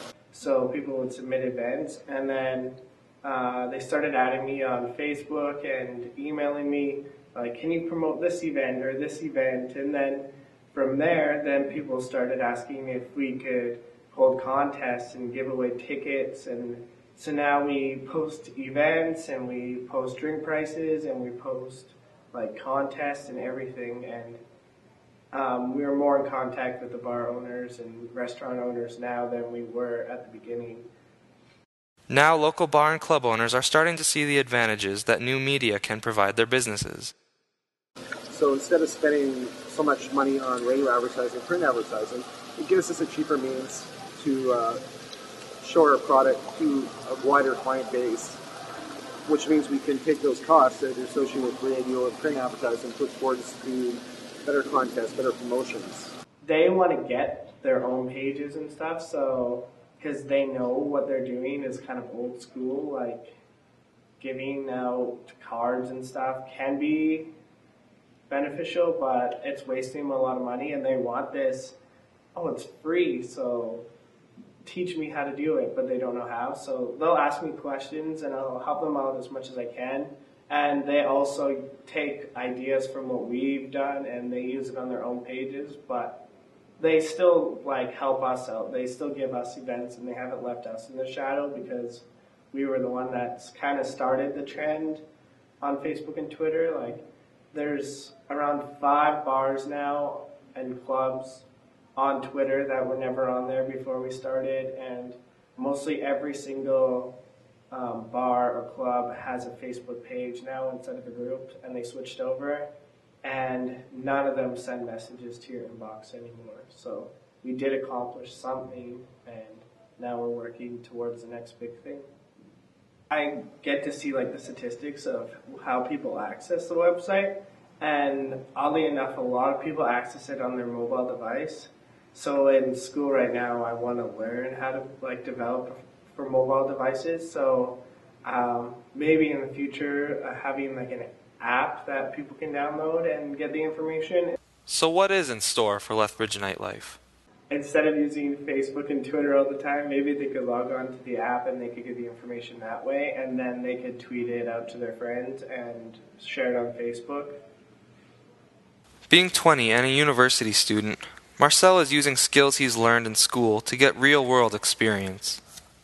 So people would submit events, and then uh, they started adding me on Facebook and emailing me, like, can you promote this event or this event? And then from there, then people started asking if we could hold contests and give away tickets. And so now we post events and we post drink prices and we post like contests and everything. And um, we are more in contact with the bar owners and restaurant owners now than we were at the beginning. Now, local bar and club owners are starting to see the advantages that new media can provide their businesses. So instead of spending so much money on radio advertising, print advertising, it gives us a cheaper means to uh, show our product to a wider client base, which means we can take those costs that are associated with radio and print advertising and put towards the better contests, better promotions. They want to get their own pages and stuff, so because they know what they're doing is kind of old school, like giving out cards and stuff can be beneficial, but it's wasting a lot of money, and they want this. Oh, it's free, so teach me how to do it, but they don't know how. So they'll ask me questions, and I'll help them out as much as I can. And they also take ideas from what we've done, and they use it on their own pages, but they still like help us out. They still give us events, and they haven't left us in the shadow because we were the one that's kind of started the trend on Facebook and Twitter. Like there's around five bars now and clubs on Twitter that were never on there before we started, and mostly every single um, bar or club has a Facebook page now instead of a group, and they switched over, and none of them send messages to your inbox anymore. So we did accomplish something, and now we're working towards the next big thing. I get to see like the statistics of how people access the website, and oddly enough, a lot of people access it on their mobile device. So in school right now, I want to learn how to like develop for mobile devices. So um, maybe in the future, uh, having like an app that people can download and get the information. So what is in store for Lethbridge Nightlife? Instead of using Facebook and Twitter all the time, maybe they could log on to the app and they could get the information that way, and then they could tweet it out to their friends and share it on Facebook. Being 20 and a university student, Marcel is using skills he's learned in school to get real world experience.